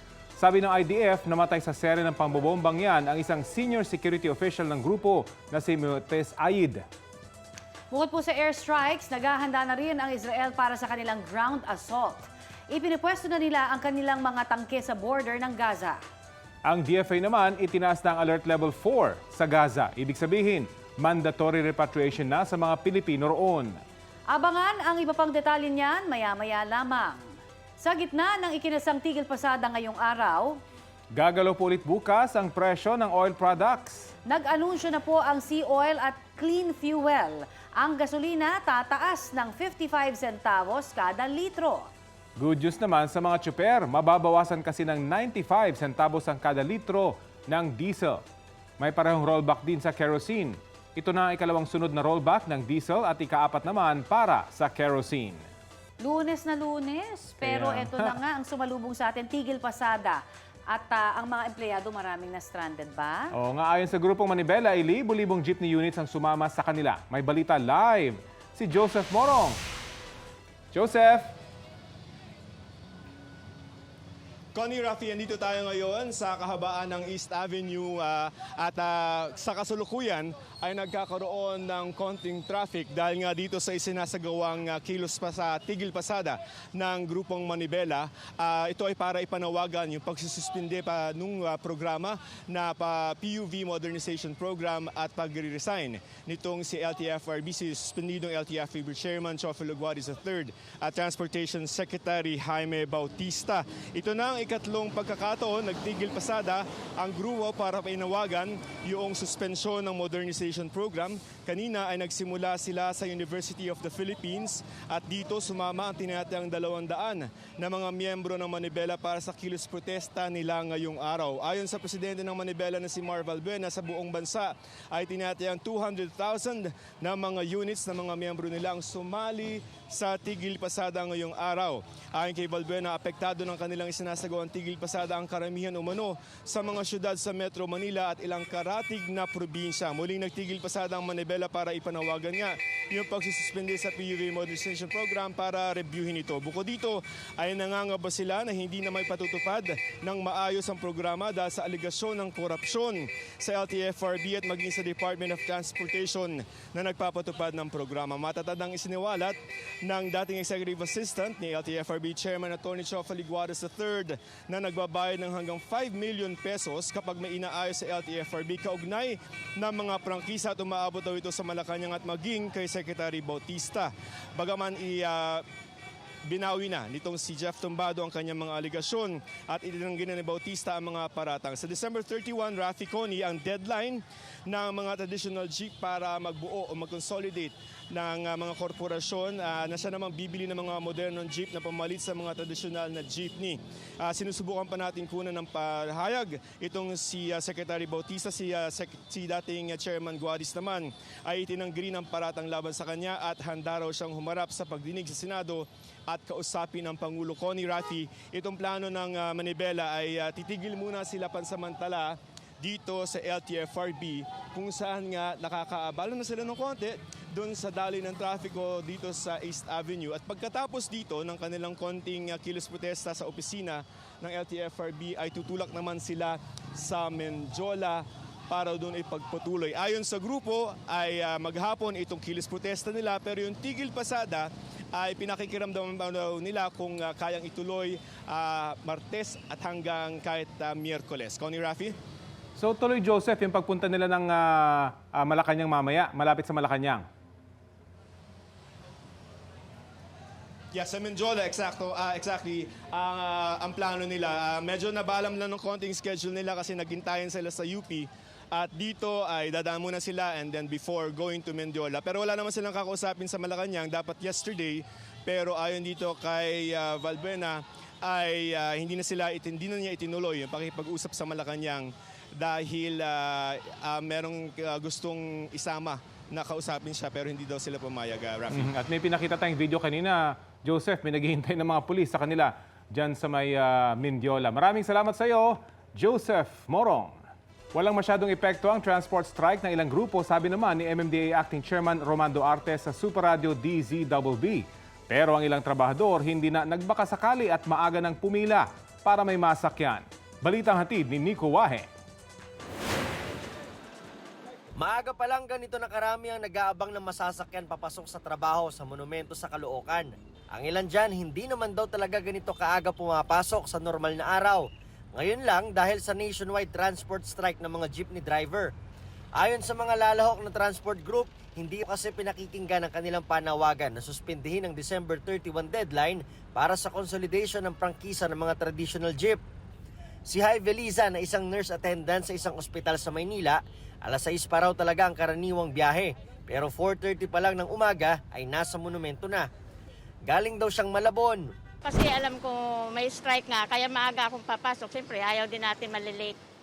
Sabi ng IDF, namatay sa sere ng pambobombang yan ang isang senior security official ng grupo na si Motes Aid. Bukod po sa airstrikes, naghahanda na rin ang Israel para sa kanilang ground assault. Ipinipwesto na nila ang kanilang mga tangke sa border ng Gaza. Ang DFA naman itinaas na ang alert level 4 sa Gaza. Ibig sabihin, mandatory repatriation na sa mga Pilipino roon. Abangan ang iba pang detalye niyan maya-maya lamang. Sa gitna ng ikinasang tigil pasada ngayong araw, Gagalaw po ulit bukas ang presyo ng oil products. nag-anunsyo na po ang Sea Oil at Clean Fuel. Ang gasolina tataas ng 55 centavos kada litro. Good news naman sa mga tsuper, mababawasan kasi ng 95 centavos ang kada litro ng diesel. May parehong rollback din sa kerosene. Ito na ang ikalawang sunod na rollback ng diesel at ikaapat naman para sa kerosene. Lunes na lunes, pero Kaya- ito na nga ang sumalubong sa atin, tigil pasada. At ah, ang mga empleyado maraming na stranded ba? O nga ayon sa grupong Manibela, ay libo-libong jeepney units ang sumama sa kanila. May balita live si Joseph Morong. Joseph! Connie Rafi, andito tayo ngayon sa kahabaan ng East Avenue ah, at ah, sa kasulukuyan ay nagkakaroon ng konting traffic dahil nga dito sa isinasagawang ah, kilos pa sa tigil pasada ng grupong Manibela. Ah, ito ay para ipanawagan yung pagsususpinde pa nung ah, programa na pa PUV Modernization Program at pagre-resign nitong si LTFRB, si suspendidong LTFRB Chairman Chofilo Guadis III at Transportation Secretary Jaime Bautista. Ito na ang ikatlong pagkakataon, nagtigil pasada ang grupo para painawagan yung suspensyon ng modernization program. Kanina ay nagsimula sila sa University of the Philippines at dito sumama ang tinatayang dalawang daan na mga miyembro ng Manibela para sa kilos protesta nila ngayong araw. Ayon sa presidente ng Manibela na si Mar Valbuena sa buong bansa ay tinatayang 200,000 na mga units na mga miyembro nila ang sumali sa tigil pasada ngayong araw. Ayon kay Valbuena, apektado ng kanilang isinasagawang tigil pasada ang karamihan umano sa mga syudad sa Metro Manila at ilang karatig na probinsya. Muling nagtigil pasada ang Manibela para ipanawagan nga yung pagsususpende sa PUV Modernization Program para reviewin ito. Bukod dito ay nangangaba sila na hindi na may patutupad ng maayos ang programa dahil sa aligasyon ng korupsyon sa LTFRB at maging sa Department of Transportation na nagpapatupad ng programa. Matatad ang isiniwalat ng dating Executive Assistant ni LTFRB Chairman Attorney Chofa Liguares III na nagbabayad ng hanggang 5 million pesos kapag may inaayos sa LTFRB kaugnay ng mga prangkisa at umaabot daw ito sa Malacanang at maging kay Secretary Bautista. Bagaman i ah, binawi na nitong si Jeff Tumbado ang kanyang mga aligasyon at itinanggi na ni Bautista ang mga paratang. Sa December 31, Rafi Coney ang deadline ng mga traditional jeep para magbuo o mag-consolidate ng ah, mga korporasyon ah, na siya namang bibili ng mga modernong jeep na pamalit sa mga traditional na jeepney. Ah, sinusubukan pa natin kunan ng pahayag itong si ah, Secretary Bautista, si, ah, Sec- si dating ah, Chairman Guadis naman ay itinanggi rin ang paratang laban sa kanya at handa raw siyang humarap sa pagdinig sa Senado at kausapin ng Pangulo Connie Rafi. Itong plano ng ah, Manibela ay ah, titigil muna sila pansamantala dito sa LTFRB kung saan nga nakakaabala na sila ng konti doon sa dali ng trafiko dito sa East Avenue. At pagkatapos dito ng kanilang konting ah, kilos protesta sa opisina ng LTFRB ay tutulak naman sila sa Menjola para doon ay pagpatuloy. Ayon sa grupo ay ah, maghapon itong kilis protesta nila pero yung tigil pasada ay pinakikiramdaman nila kung ah, kayang ituloy ah, Martes at hanggang kahit ah, Miyerkules. Connie Rafi? So tuloy Joseph, yung pagpunta nila ng ah, ah, Malacanang mamaya, malapit sa Malacanang. Yes, sa Menjola, exacto, ah, exactly. Ang, ah, ang plano nila, ah, medyo nabalam lang ng konting schedule nila kasi naghintayan sila sa UP. At dito ay dadaan muna sila and then before going to Mendiola. Pero wala naman silang kakausapin sa Malacanang, dapat yesterday. Pero ayon dito kay ah, Valbuena, ay ah, hindi na sila it- hindi na niya itinuloy yung pakipag-usap sa Malacanang dahil ah, ah, merong ah, gustong isama na kausapin siya pero hindi daw sila pumayag, ah, Rafi. Mhm. At may pinakita tayong video kanina, Joseph, may naghihintay ng mga pulis sa kanila dyan sa may ah, Mindiola. Maraming salamat sa iyo, Joseph Morong. Walang masyadong epekto ang transport strike ng ilang grupo, sabi naman ni MMDA Acting Chairman Romando Artes sa Super Radio DZBB. Pero ang ilang trabahador hindi na nagbakasakali at maaga ng pumila para may masakyan. Balitang hatid ni Nico Wahe. Maaga pa lang ganito na karami ang nag-aabang ng masasakyan papasok sa trabaho sa monumento sa Caloocan. Ang ilan dyan, hindi naman daw talaga ganito kaaga pumapasok sa normal na araw. Ngayon lang dahil sa nationwide transport strike ng mga jeepney driver. Ayon sa mga lalahok na transport group, hindi kasi pinakikinggan ang kanilang panawagan na suspindihin ang December 31 deadline para sa consolidation ng prangkisa ng mga traditional jeep. Si Hai Veliza na isang nurse attendant sa isang ospital sa Maynila, alas 6 pa raw talaga ang karaniwang biyahe. Pero 4.30 pa lang ng umaga ay nasa monumento na. Galing daw siyang Malabon. Kasi alam ko may strike nga, kaya maaga akong papasok. Siyempre, ayaw din natin malilate.